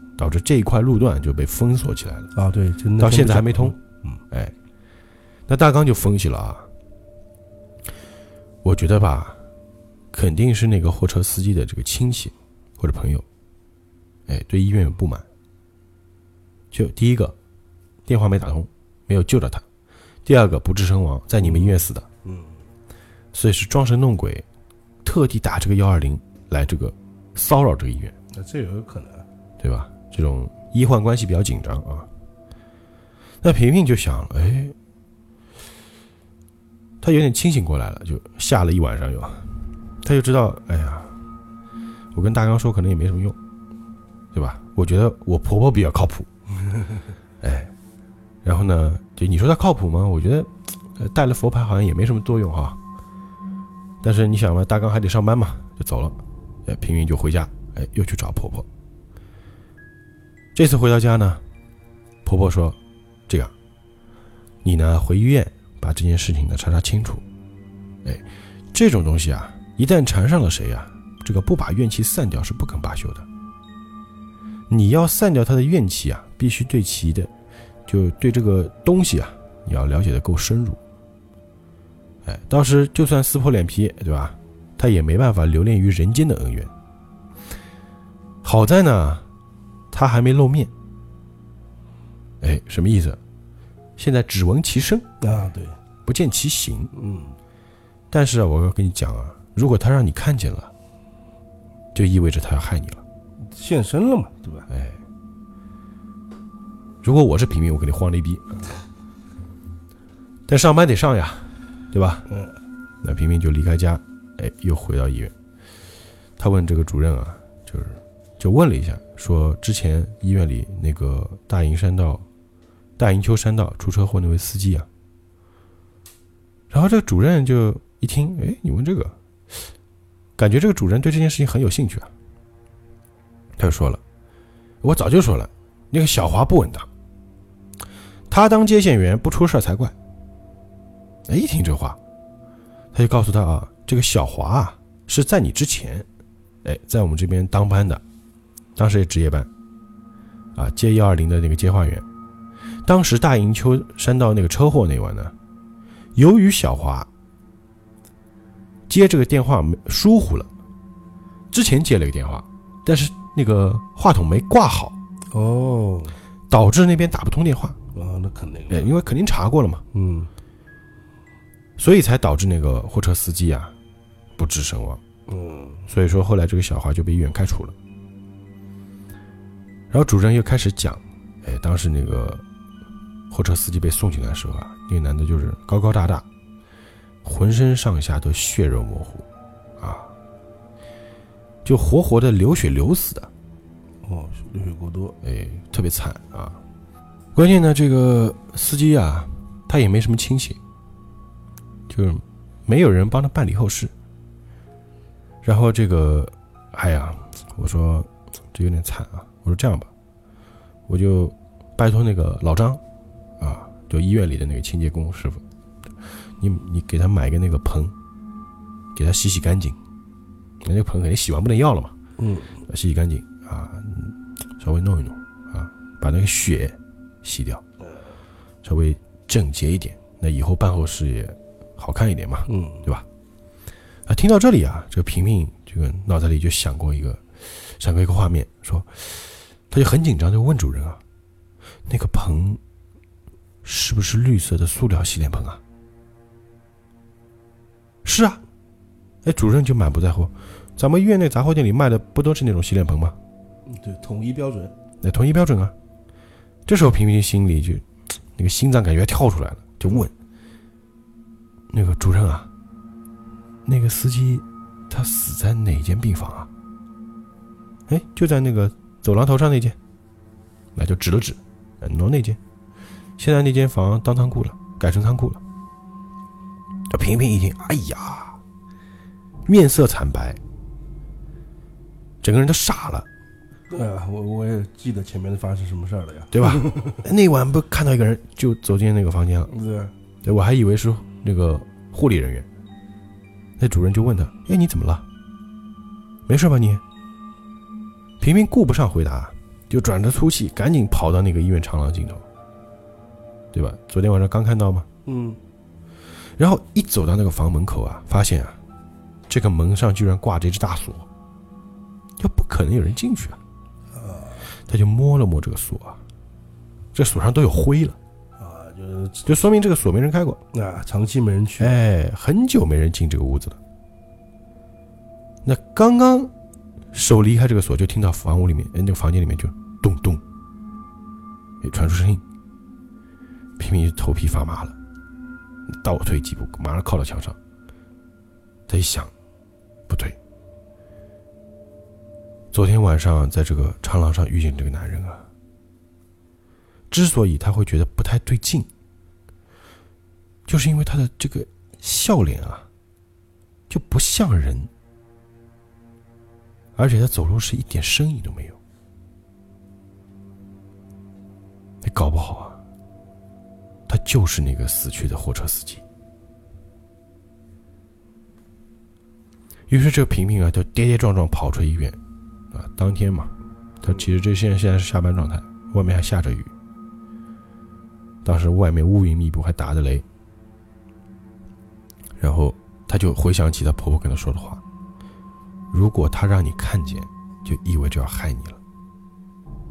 导致这一块路段就被封锁起来了，啊对，真的到现在还没通。嗯，哎，那大纲就分析了啊，我觉得吧，肯定是那个货车司机的这个亲戚或者朋友，哎，对医院有不满。就第一个，电话没打通，没有救着他；第二个，不治身亡，在你们医院死的。嗯，所以是装神弄鬼，特地打这个幺二零来这个骚扰啊这个医院，那这有可能，对吧？这种医患关系比较紧张啊。那平平就想，哎，他有点清醒过来了，就吓了一晚上又，他就知道，哎呀，我跟大刚说可能也没什么用，对吧？我觉得我婆婆比较靠谱， 哎，然后呢，就你说她靠谱吗？我觉得，呃，带了佛牌好像也没什么作用哈、但是你想嘛，大刚还得上班嘛，就走了，哎，平平就回家，哎，又去找婆婆。这次回到家呢，婆婆说：“这样，你呢回医院把这件事情呢查查清楚。哎，这种东西啊，一旦缠上了谁啊，这个不把怨气散掉是不肯罢休的。你要散掉他的怨气啊，必须对其的，就对这个东西啊，你要了解的够深入。哎，到时就算撕破脸皮，对吧？他也没办法留恋于人间的恩怨。好在呢，他还没露面。哎，什么意思？现在只闻其声，啊对，不见其形。嗯，但是啊，我要跟你讲啊，如果他让你看见了，就意味着他要害你了。现身了嘛，对吧？哎，如果我是平民，我肯定慌了一逼。但上班得上呀，对吧？嗯。那平民就离开家，哎，又回到医院。他问这个主任啊，就是就问了一下，说之前医院里那个大营山道、大营丘山道出车祸那位司机啊。然后这个主任就一听，哎，你问这个，感觉这个主任对这件事情很有兴趣啊。他就说了。我早就说了，那个小华不稳当，他当接线员不出事儿才怪。哎，一听这话，他就告诉他啊，这个小华啊是在你之前，哎，在我们这边当班的，当时也值夜班，啊，接幺二零的那个接话员。当时大营丘山道那个车祸那晚呢，由于小华接这个电话没疏忽了，之前接了一个电话，但是那个话筒没挂好，哦，导致那边打不通电话，啊，那肯定哎，的，因为肯定查过了嘛，嗯，所以才导致那个货车司机啊不治身亡。嗯，所以说后来这个小华就被医院开除了。然后主任又开始讲，哎，当时那个货车司机被送进来的时候啊，那个男的就是高高大大，浑身上下都血肉模糊，啊，就活活的流血流死的。啊哦，流血过多，哎，特别惨啊。关键呢，这个司机啊，他也没什么亲戚，就是没有人帮他办理后事。然后这个，哎呀，我说这有点惨啊。我说这样吧，我就拜托那个老张啊，就医院里的那个清洁工师傅，你你给他买个那个盆，给他洗洗干净。那个盆肯定洗完不能要了嘛，嗯，洗洗干净啊，稍微弄一弄啊，把那个血洗掉，稍微整洁一点，那以后办后事也好看一点嘛。嗯，啊，听到这里啊，这个平平这个脑袋里就想过一个闪过一个画面，说，他就很紧张，就问主人啊，那个盆是不是绿色的塑料洗脸盆啊？是啊，哎，主任就满不在乎，咱们院内杂货店里卖的不都是那种洗脸盆吗？嗯对，统一标准。那统一标准啊。这时候平平心里就那个心脏感觉要跳出来了，就问那个主任啊，那个司机他死在哪间病房啊？哎，就在那个走廊头上那间，那就指了指，呃喏那间，现在那间房当仓库了，改成仓库了。这平平一听，哎呀，面色惨白，整个人都傻了。哎呀，我我也记得前面发生什么事儿了呀。对吧？ 那晚不看到一个人就走进那个房间了，对，啊对我还以为是那个护理人员。那主任就问他：“哎，你怎么了？没事吧你？”平平顾不上回答，就喘着粗气，赶紧跑到那个医院长廊尽头，对吧？昨天晚上刚看到吗？嗯，然后一走到那个房门口啊，发现啊，这个门上居然挂着一只大锁，要不可能有人进去啊。他就摸了摸这个锁啊，这锁上都有灰了，啊，就是就说明这个锁没人开过。啊，长期没人去。哎，很久没人进这个屋子了。那刚刚手离开这个锁，就听到房屋里面，哎，那个房间里面就咚咚，哎，传出声音。平平头皮发麻了，倒退几步，马上靠到墙上。他一想，不对，昨天晚上在这个长廊上遇见这个男人啊。之所以他会觉得不太对劲，就是因为他的这个笑脸啊，就不像人，而且他走路是一点声音都没有。你搞不好啊，他就是那个死去的货车司机。于是这个平平啊，就跌跌撞撞跑出医院，啊，当天嘛，他其实这现在现在是下班状态，外面还下着雨，当时外面乌云密布，还打着雷，然后她就回想起她婆婆跟她说的话：“如果她让你看见，就意味着要害你了。”